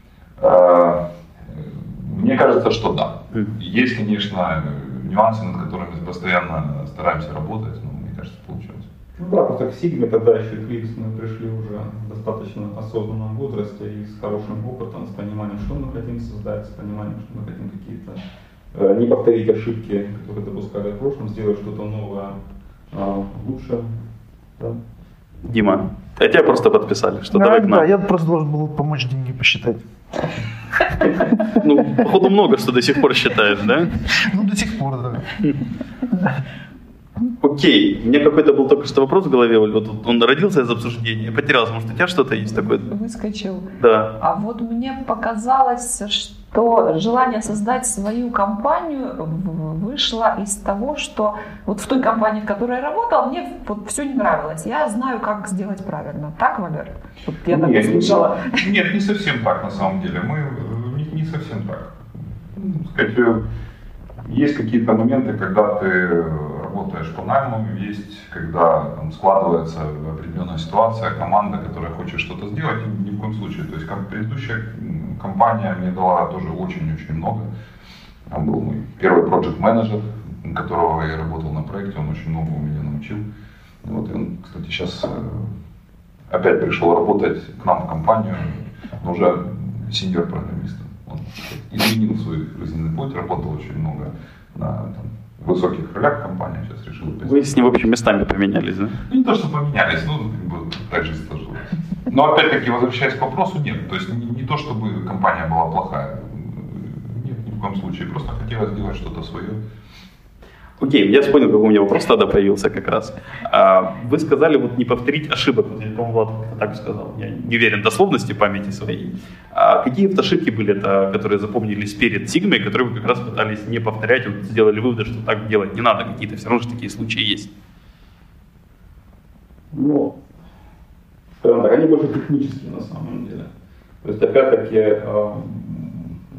А, Мне кажется, что да. Есть, конечно, нюансы, над которыми мы постоянно стараемся работать, но мне кажется, получилось. Ну да, просто к Сигме тогда еще Eclipse мы пришли уже в достаточно осознанном возрасте и с хорошим опытом, с пониманием, что мы хотим создать, с пониманием, что мы хотим какие-то э, не повторить ошибки, которые допускали в прошлом, сделать что-то новое лучше. Да. Дима, а тебя просто подписали, что Да, давай к да, нам. я просто должен был помочь деньги посчитать. Ну, походу много что до сих пор считаешь, да? Ну, до сих пор, да. Окей, у меня какой-то был только что вопрос в голове, Оль, вот он родился из обсуждения, потерялся, может у тебя что-то есть такое? Выскочил. Да. А вот мне показалось, что желание создать свою компанию вышло из того, что вот в той компании, в которой я работал, мне вот все не нравилось. Я знаю, как сделать правильно. Так, Валер? Вот я так Нет, услышала. Нет, не совсем так на самом деле. Мы не, не совсем так. Ну, сказать, э, есть какие-то моменты, когда ты работаешь по найму, есть, когда там, складывается определенная ситуация, команда, которая хочет что-то сделать, ни в коем случае. То есть как предыдущая компания мне дала тоже очень-очень много. Там был мой первый проект менеджер которого я работал на проекте, он очень много у меня научил. Вот, и он, кстати, сейчас опять пришел работать к нам в компанию, но уже сеньор программистом. Он изменил свой жизненный путь, работал очень много на там, высоких ролях компании, сейчас решил опять. Вы с ним, в общем, местами поменялись, да? Ну, не то, что поменялись, ну, как бы, так жизнь сложилась. Но опять-таки, возвращаясь к вопросу, нет. То есть не, не то, чтобы компания была плохая. Нет, ни в коем случае. Просто хотелось сделать что-то свое. Окей, я вспомнил, какой у меня вопрос тогда появился как раз. А, Вы сказали вот не повторить ошибок. По-моему, Влад так сказал. Я не уверен в дословности памяти своей. А какие вот ошибки были, это, которые запомнились перед Сигмой, которые вы как раз пытались не повторять, вот сделали выводы, что так делать не надо, какие-то все равно же такие случаи есть. Ну, скажем так, они больше технические на самом деле. То есть, опять-таки, эм,